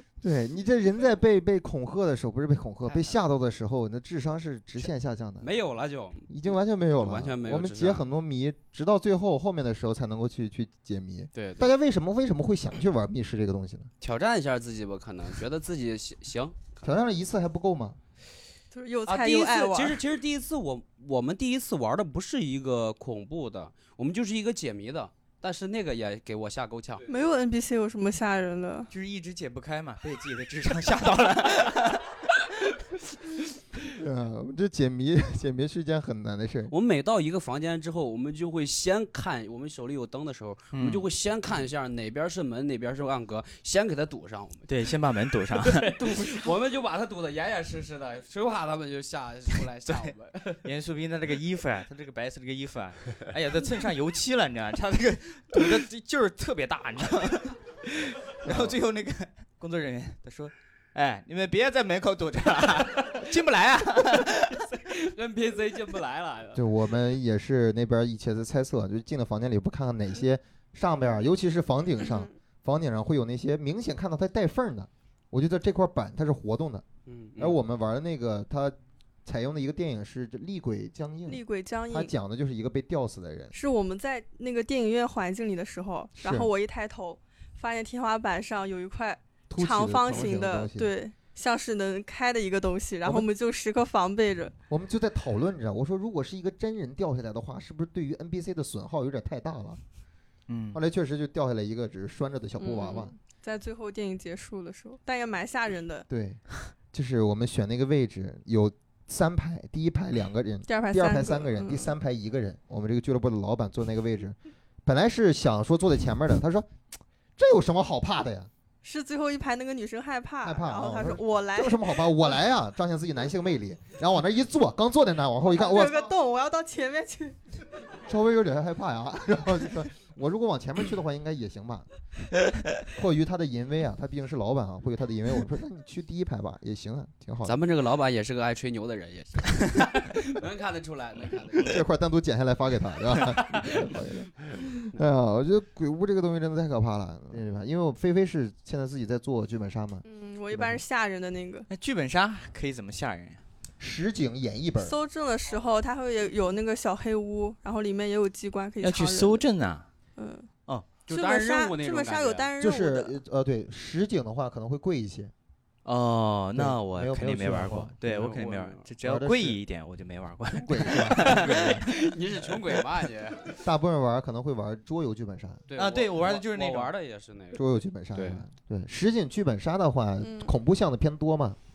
对你这人在被被恐吓的时候，不是被恐吓，哎被吓到的时候，你的智商是直线下降的， 没有了就已经完全没有了，完全没有我们智解商很多谜，直到最后后面的时候才能够去去解谜。对大家为什么为什么会想去玩密室这个东西呢？挑战一下自己吧，可能觉得自己行行挑战了一次还不够吗？就是又啊。菜第一又次爱玩。其实其实第一次我我们第一次玩的不是一个恐怖的，我们就是一个解谜的，但是那个也给我吓够呛。没有 NPC 有什么吓人的？就是一直解不开嘛，被自己的智商吓到了。呃，这解谜 解谜是一件很难的事儿。我们每到一个房间之后，我们就会先看，我们手里有灯的时候，我 嗯们就会先看一下哪边是门，哪边是暗格，先给它堵上。对，先把门堵上，我们就把它堵得严严实实的，生怕他们就下出来吓我们。 严素斌的这个衣服啊，他这个白色这个衣服啊， 哎呀，都蹭上油漆了，你知道吗？他这个 堵的劲儿特别大，你知道吗？ 然后最后那个工作人员他说：“哎，你们别在门口堵着了， 进不来啊。 NPC 进不来了。就我们也是那边以前在猜测，就是进了房间里不看看哪些上边儿，尤其是房顶嗯上， 房顶上会有那些明显看到它带缝儿的。我觉得这块板它是活动的，嗯，哎而我们玩的那个它采用的一个电影是这《厉鬼僵硬》，嗯厉鬼僵它硬讲的就是一个被吊死的人。是我们在那个电影院环境里的时候，是然后我一抬头，发现天花板上有一块凸起的长方形的的东，西，对，像是能开的一个东西，然后我我们们就时刻防备着。我们就在讨论着。我说，如果是一个真人掉下来的话，是不是对于 NPC 的损耗有点太大了？”嗯后，来确实就掉下来一个只是拴着的小布娃娃。嗯在最后电影结束的时候，但也蛮吓人的。对，就是我们选那个位置有三排，第一排两个人，第二排第二排三三个人，第嗯三排一个人。我们这个俱乐部的老板坐那个位置，本来是想说坐在前面的，他说这有什么好怕的呀？是最后一排那个女生害怕，害怕然后啊我她说说我来这有，什么好怕？我来呀、彰显自己男性魅力。然后往那一坐，刚坐在那儿，往后一看， 这我有个洞，我要到前面去。稍微有点害怕呀。 然后就说，我如果往前面去的话，应该也行 吧。迫于他的淫威啊，他毕竟是老板啊，迫于他的淫威，我说那你去第一排吧，也行啊，挺好的。嗯咱们这个老板也是个爱吹牛的人，也是， 能看得出来，能看得出来。这块单独剪下来发给他，是吧？ 哎呀，我觉得鬼屋这个东西真的太可怕了，对吧？因为我菲菲是现在自己在做剧本杀嘛，嗯，我一般是吓人的那个。那剧本杀可以怎么吓人呀？实景演绎本儿，搜证的时候，它会有有那个小黑屋，然后里面也有机关可以要藏去人搜的证啊？嗯，哦就剧单本人任杀务那剧种本感杀有觉。啊单人就任务的，是呃对，实景的话可能会贵一 些，哦，对那没有我肯定没有去玩玩过过，对没我有肯定没过玩没有，这只要玩的贵是一点我就没玩过。贵是吧？ 你是穷鬼吧你？大部分玩儿可能会玩桌游剧本杀，对啊对我玩的就是那我种玩的也是那个。桌游剧本杀对吧对，实景剧本杀的话嗯，恐怖向的偏多嘛，